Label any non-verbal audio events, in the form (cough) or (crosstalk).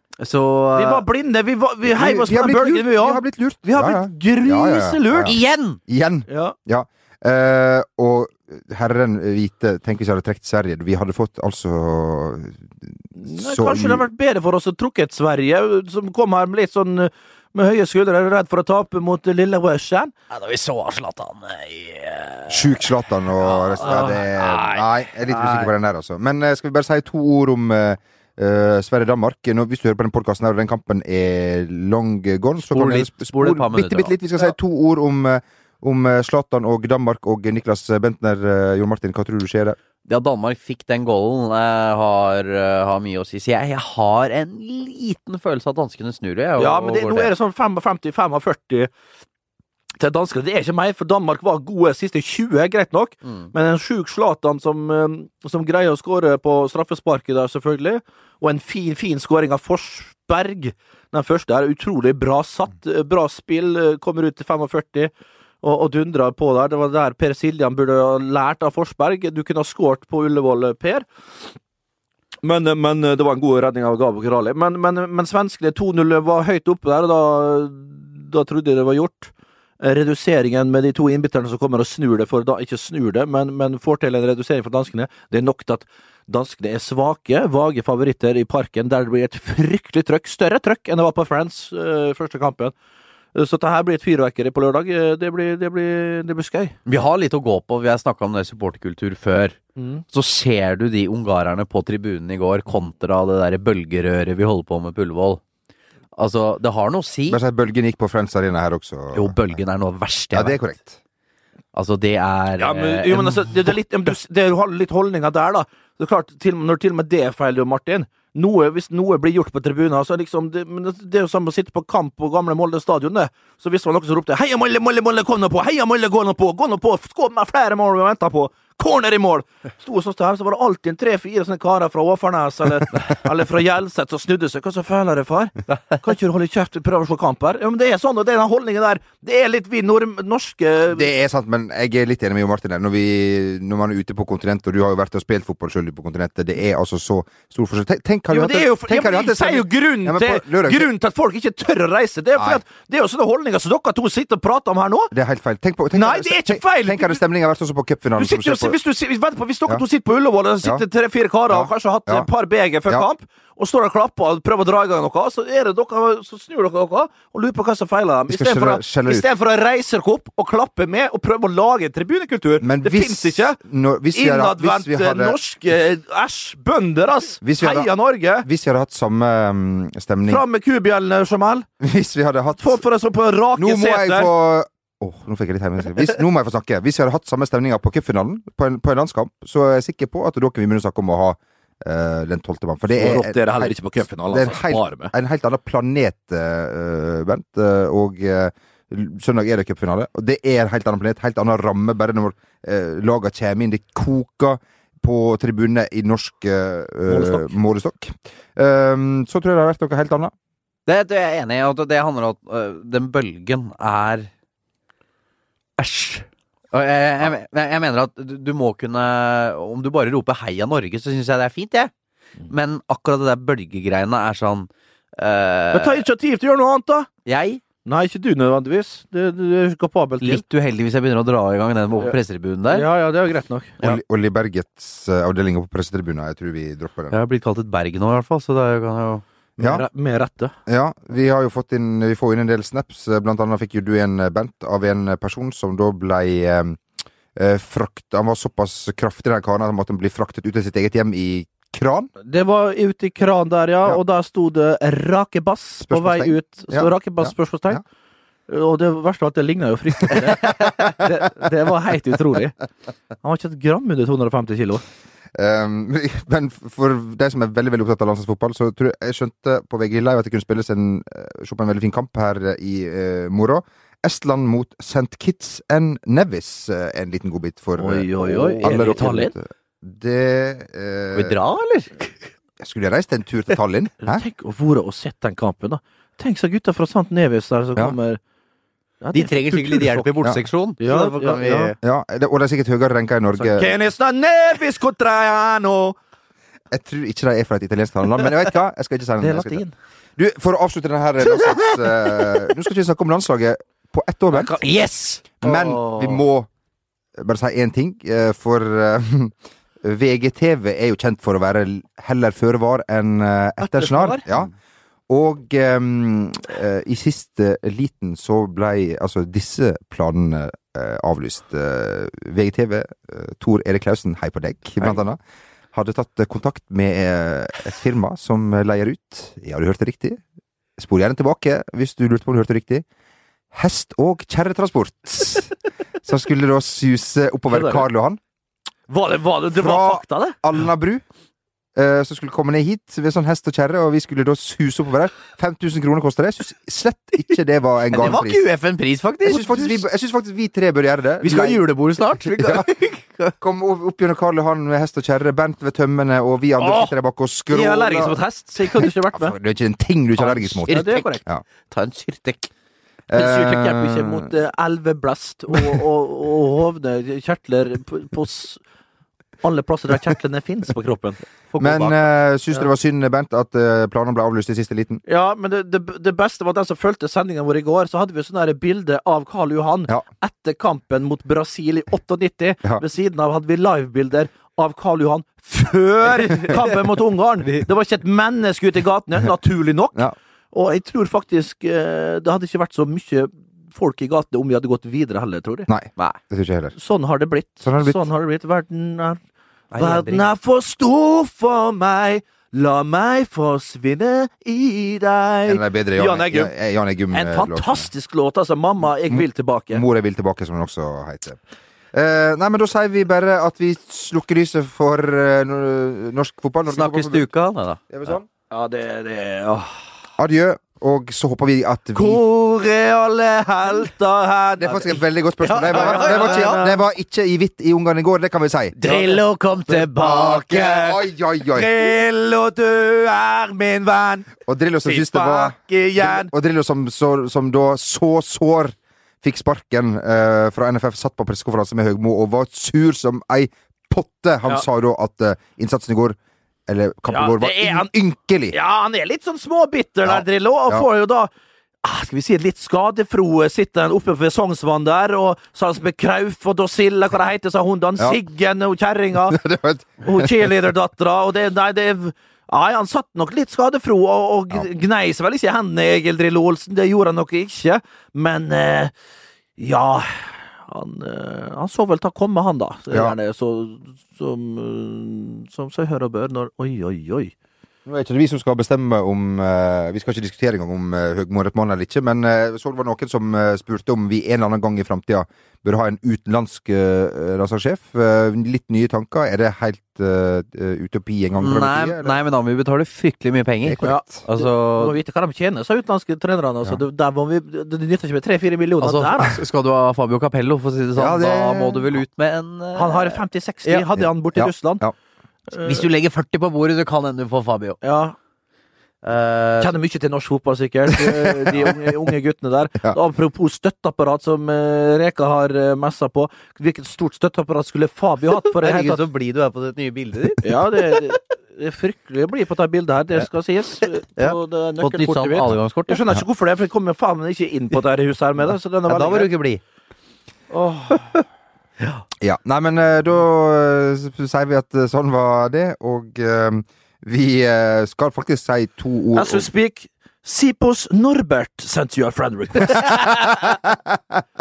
Så eh, Vi var blinde! Vi, var, vi heiv oss vi på har en blitt bølge, lurt, vi Vi har òg. blitt lurt. Vi har Ja, ja. blitt griselurt! Ja, Igjen! Igjen. Ja. Eh, og herren vite, tenk hvis jeg hadde trukket Sverige. Vi hadde fått altså Nei, så- Kanskje det hadde vært bedre for oss å trukket Sverige, eh, som kom her med litt sånn eh, med høye skuldre, redd for å tape mot eh, lille Russian. Ja, da vi så Zlatan i eh, Sjuk Zlatan og resten ja, det, Ah, Nei. Nei, jeg er litt usikker på den der, altså. Men eh, skal vi bare si to ord om eh, eh, Sverige-Danmark? Nå, Hvis du hører på den podkasten her og den kampen er long gone, så Spol kan vi litt, spol et par minutter, bitte, bitte litt. Vi skal si to ord om eh, om eh, Zlatan og Danmark og Niklas Bentner. eh, Jon Martin, hva tror du skjer der? Ja, Danmark fikk den goalen, eh, har, eh, har mye å si. Så jeg, jeg har en liten følelse av at danskene snur. Jeg, Ja, men det, nå er det sånn 55-45 til danskene. Det er ikke meg, for Danmark var gode siste 20, greit nok. Mm. Men en sjuk Zlatan som, eh, som greier å skåre på straffesparket der, selvfølgelig. Og en fin, fin skåring av Forsberg. Den første er utrolig bra satt. eh, Bra spill. eh, Kommer ut til 45 og, og dundrer på der. Det var der Per Siljan burde ha lært av Forsberg. Du kunne ha skåret på Ullevål, Per. Men, eh, men det var en god redning av Gabo Kirali. Men, men, men svenskene 2-0 var høyt oppe der, og da, da trodde jeg det var gjort. Eh, Reduseringen med de to innbytterne som kommer og snur det, for da, ikke snur det, men, men får til en redusering for danskene, det er nok til at danskene er svake, vage favoritter i parken, der det blir et fryktelig trøkk, større trøkk enn det var på France eh, første kampen. Så dette her blir et fyrverkeri på lørdag. Eh, Det blir, det blir, det blir skøy. Vi har litt å gå på. Vi har snakka om det supporterkultur før. Mm. Så ser du de ungarerne på tribunen i går kontra det derre bølgerøret vi holder på med på Ullevål. Altså, det har noe å si. Bare si at Bølgen gikk på Friends Arena her også. Jo, bølgen er noe av det verste ja, jeg det er vet. korrekt. Altså, det er Ja, men, eh, jo, men altså, det, det er litt, ja, men du, det er jo litt holdninger der, da. Det er klart, til, når til og med det er feil, jo, Martin. Noe, hvis noe blir gjort på tribunen så er liksom, det, men det det er jo samme å sitte på kamp på gamle Molde stadion. det. Så hvis det var noen som ropte 'Heia Molde, Molde, Molde, kom nå på! Heia Molde, gå nå på! Gå nå på! Skål med flere mål vi venter på! Corner i mål!' Sto og så her, så var det alltid en tre-fire sånne karer fra Åfarnes (laughs) eller, eller fra Hjelset som snudde seg. 'Hva så føler du, far? Kan ikke du holde kjeft? Vi prøver å se kamp her.' Ja, men det er sånn, og det er den holdningen der. Det er litt vi nord norske Det er sant, men jeg er litt enig med Jo Martin. der. Når, vi, når man er ute på kontinentet, og du har jo vært og spilt fotball sjøl på kontinentet, det er altså så stor forskjell. Tenk, tenk hadde Jo, du men det hatt er jo, en- tenk ja, men hadde jeg du hatt en sier jo grunnen, Ja, men på til, lørdag- grunnen til at folk ikke tør å reise. Det er, jo Nei. fordi at, det er jo sånne holdninger som dere to sitter og prater om her nå. Det er helt feil. Tenk på, tenk Nei, hadde- det er ikke tenk- feil! Tenk hadde stemninga vært også på Du cupfinalen. som sitter, jo- skjer på- hvis, du, si- vent på, hvis dere Ja. to sitter på Ullevål og sitter tre-fire karer og Ja. kanskje har hatt Ja. et par beger før Ja. kamp, og står og klapper og prøver å dra i gang noe, så, er det dere, så snur dere dere og lurer på hva som feiler dem. Vi skal Istedenfor å, skjelle- skjelle ut. i stedet for å reise dere opp og klappe med og prøve å lage en tribunekultur. Men det hvis- fins ikke. når- hvis vi hadde- hvis vi Innadvendte hadde- norske eh, Æsj, bønder, ass! Hvis vi hadde- Heia Norge! Hvis vi hadde hatt samme um, stemning Fram med kubjellene, Jamal. (laughs) Hvis vi hadde hatt Få på deg så på rake Nå må jeg seter. få Åh, nå fikk jeg litt hjemme. Hvis, nå må jeg få snakke. Hvis vi hadde hatt samme stemninga på cupfinalen, på, en- på en landskamp, så er jeg sikker på at dere vil begynne å snakke om å ha eh, den tolvte mann. For det er rått er det heller ikke på cupfinalen, Det er en altså. helt- Spar meg. en helt annen planet, eh, Bent. eh, og eh, l- søndag er det cupfinale. Og det er en helt annen planet, helt annen ramme, bare når uh, laga kommer inn. Det koker på tribunene i norsk eh, Målestokk. målestokk. Um, så tror jeg det har vært noe helt annet. Det, det er jeg enig i. og Det, det handler om at øh, den bølgen er Æsj. Og Jeg, jeg, jeg, jeg mener at du, du må kunne Om du bare roper 'Heia Norge', så syns jeg det er fint, jeg. Mm. Men akkurat det der bølgegreiene er sånn øh, Men ta initiativ til å gjøre noe annet, da! Jeg, Nei, ikke du nødvendigvis. Det, det, det er ikke kapabel til. litt uheldig hvis jeg begynner å dra i gang den på Ja. pressetribunen der. Ja, ja, det er jo greit nok. Ja. Olli, Olli Bergets eh, avdeling på pressetribunen, jeg tror vi dropper den. Jeg har blitt kalt et berg nå, i hvert fall, så det er jo- kan jeg jo Ja. Med, re- med rette. Ja, vi har jo fått inn Vi får inn en del snaps. eh, Blant annet fikk jo du en, eh, Bent, av en person som da blei eh, eh, frakt Han var såpass kraftig, den karen, at han måtte bli fraktet ut av sitt eget hjem i kran. Det var ute i kran der, ja, Ja. og der sto det 'Rakebass' på vei Spørsmålstegn. ut. Så Ja. Rakebass, Ja. spørsmålstegn. Og det verste var at det ligna jo fryktelig på det. det. Det var helt utrolig. Han var ikke et gram under 250 kilo. Um, (laughs) men for de som er veldig veldig opptatt av landslagsfotball, så tror jeg jeg skjønte på VG Live at det kunne spilles en, eh, se på en veldig fin kamp her eh, i eh, morgen. Estland mot St. Kitts and Nevis. eh, En liten godbit for eh, Oi, oi, oi. alle Er det i dere Tallinn? ute. Det eh, Skal vi dra, eller? Jeg skulle reist en tur til (laughs) Tallinn. Hæ? Tenk å være og sett den kampen, da. Tenk så gutta fra Sant Nevis der som Ja. kommer Ja, De det- trenger sikkert litt hjelp i borteseksjonen. Ja, så derfor kan ja, ja. vi- Ja, det, og de er sikkert høyere renka i Norge. Che ne sta Nevis contraiano? Jeg tror ikke de er fra et italiensktalende land, men jeg vet hva. Jeg skal ikke si noe. Det er Jeg skal ikke- latin. Du, For å avslutte (laughs) denne her landslags... eh, nå skal vi ikke snakke om landslaget på ett år, Bent. Yes! Men Åh. vi må bare si én ting, eh, for eh, (laughs) VGTV er jo kjent for å være l- heller føre var enn eh, etter snar. Ja. Og em, eh, i siste liten så blei altså disse planene eh, avlyst. Eh, VGTV, eh, Tor Erik Klausen, hei på deg, blant annet, hadde tatt eh, kontakt med eh, et firma som leier ut. Ja, du hørte riktig. Spor gjerne tilbake hvis du lurte på om du hørte riktig. Hest- og (laughs) kjerretransport. som skulle da suse oppover Kødder du? Karl Johan. Var det, var det, det Fra- var fakta, det? Alnabru. eh, Som skulle komme ned hit ved sånn hest og kjerre, og vi skulle da suse oppover der. 5000 kroner koster det. Jeg syns slett ikke det var en Men det gal var pris. ikke UF en pris, faktisk. Jeg syns faktisk, vi- jeg synes faktisk vi tre bør gjøre det. Vi skal ha julebord snart. Vi kan... Kom opp opp gjennom Karl Johan med hest og kjerre, Bent ved tømmene, og vi andre Åh! sitter der bak og Jeg er allergisk skråler. mot hest, så jeg kunne ikke vært (laughs) Ja, med. for Det er ikke en ting du ikke er allergisk mot. Ja, det er korrekt. Ta en syrtek. Men Surtek hjelper ikke mot eh, elveblest og, og, og hovne kjertler på, på s alle plasser der kjertlene fins på kroppen. For Men god bak. uh, syns du det var synd, Bent, at eh, planene ble avlyst i siste liten? ja, men det, det, det beste var at den som fulgte sendinga vår i går, så hadde vi sånn der bilde av Karl Johan Ja. etter kampen mot Brasil i 98. Ja. Ved siden av hadde vi livebilder av Karl Johan før (laughs) kampen mot Ungarn! Det var ikke et menneske ute i gatene, naturlig nok. Ja. Og jeg tror faktisk eh, det hadde ikke vært så mye folk i gatene om vi hadde gått videre heller, tror jeg. Nei, Nei. det tror ikke jeg heller. Sånn har det blitt. Sånn har det blitt. Verden er, verden er for stor for meg. La meg forsvinne i En av deg. de bedre Jan Eggum. Ja, Jan Eggum. En eh, fantastisk låt, altså. Mamma, jeg vil tilbake. låten. Mor jeg vil tilbake, som den også heter. Eh, nei, men da sier vi bare at vi slukker lyset for eh, no- norsk fotball. Norge Snakkes fotball- til uka? Nei da. Er vi sånn? Ja, det, det åh. Adjø, og så håper vi at vi Hvor er alle helter hen? Det er faktisk et veldig godt spørsmål. Ja, Det ja, var, ja, det var, ja, ja. ikke, det var ikke i hvitt i Ungarn i går, det kan vi si. Drillo, kom tilbake! Oi, oi, oi. Drillo, du er min venn. Og Drillo som synes det var Tilbake igjen. Og Drillo som, så, som da så sår fikk sparken eh, fra NFF, satt på pressekonferanse med Høgmo og var sur som ei potte. Han Ja. sa da at eh, innsatsen i går, eller kampen Ja, i går, var det er han- ynkelig. Ja, han er litt sånn småbitter Ja. der, Drillo, og Ja. får jo da ah, skal vi si litt skadefroe sitter han oppe ved Sognsvann der, og Salsbø Krauf og Dosilla, hva det heter, sa hun da, Ja. Siggen og kjerringa, (laughs) Det var et- og cheerleaderdattera, og det Nei, det er Nei, han satt nok litt skadefro og, og Ja. gnei seg vel ikke i hendene, Egil Drillo Olsen, det gjorde han nok ikke, men eh, ja han, eh, han så vel ta komme, han, da. Ja. Gjerne så, som, eh, som seg hør og bør når Oi, oi, oi. Nå er ikke det vi som skal bestemme om eh, Vi skal ikke diskutere engang om eh, Høgmo er et mann eller ikke, men uh, så det var noen som eh, spurte om vi en eller annen gang i framtida bør ha en utenlandsk uh, landslagssjef. Eh, litt nye tanker. Er det helt eh, eh, utopi en gang? for alle Nei, tider, eller? nei, men da må vi betale fryktelig mye penger. Det er korrekt. Altså, Du må vite hva de tjener, sa utenlandske trenere. Altså. Ja. Det, der må vi, det det nytter ikke med 3-4 millioner altså, der. Altså. (laughs) skal du ha Fabio Capello, for å si det sånn, Ja, det- da må du vel ut med en eh, Han har 50-60, Ja. hadde han borte i Ja, Russland. ja. Eh, Hvis du legger 40 på bordet, så kan hende du får Fabio. ja, Eh, Kjenner mye til norsk fotball, sikkert. eh, De (laughs) unge, unge guttene der. Ja. Apropos støtteapparat, som eh, Reka har eh, messa på. Hvilket stort støtteapparat skulle Fabio (laughs) hatt? For det, hele Herregud, tatt? så blid du er på det nye bildet ditt. Ja, det, det, det er fryktelig å bli på dette bildet her, det skal sies. Ja. Og det er Fått nytt nøkkelkortet sånn mitt. adgangskort. Jeg skjønner ikke hvorfor det, for jeg kommer faen meg ikke inn på dette huset her med det. Så den er Ja, da veldig var du grei. ikke blid. Åh. Ja. Nei, men eh, da eh, s- sier vi at eh, sånn var det, og eh, vi eh, skal faktisk si to ord As we om- speak, Sipos Norbert sent you a friend request.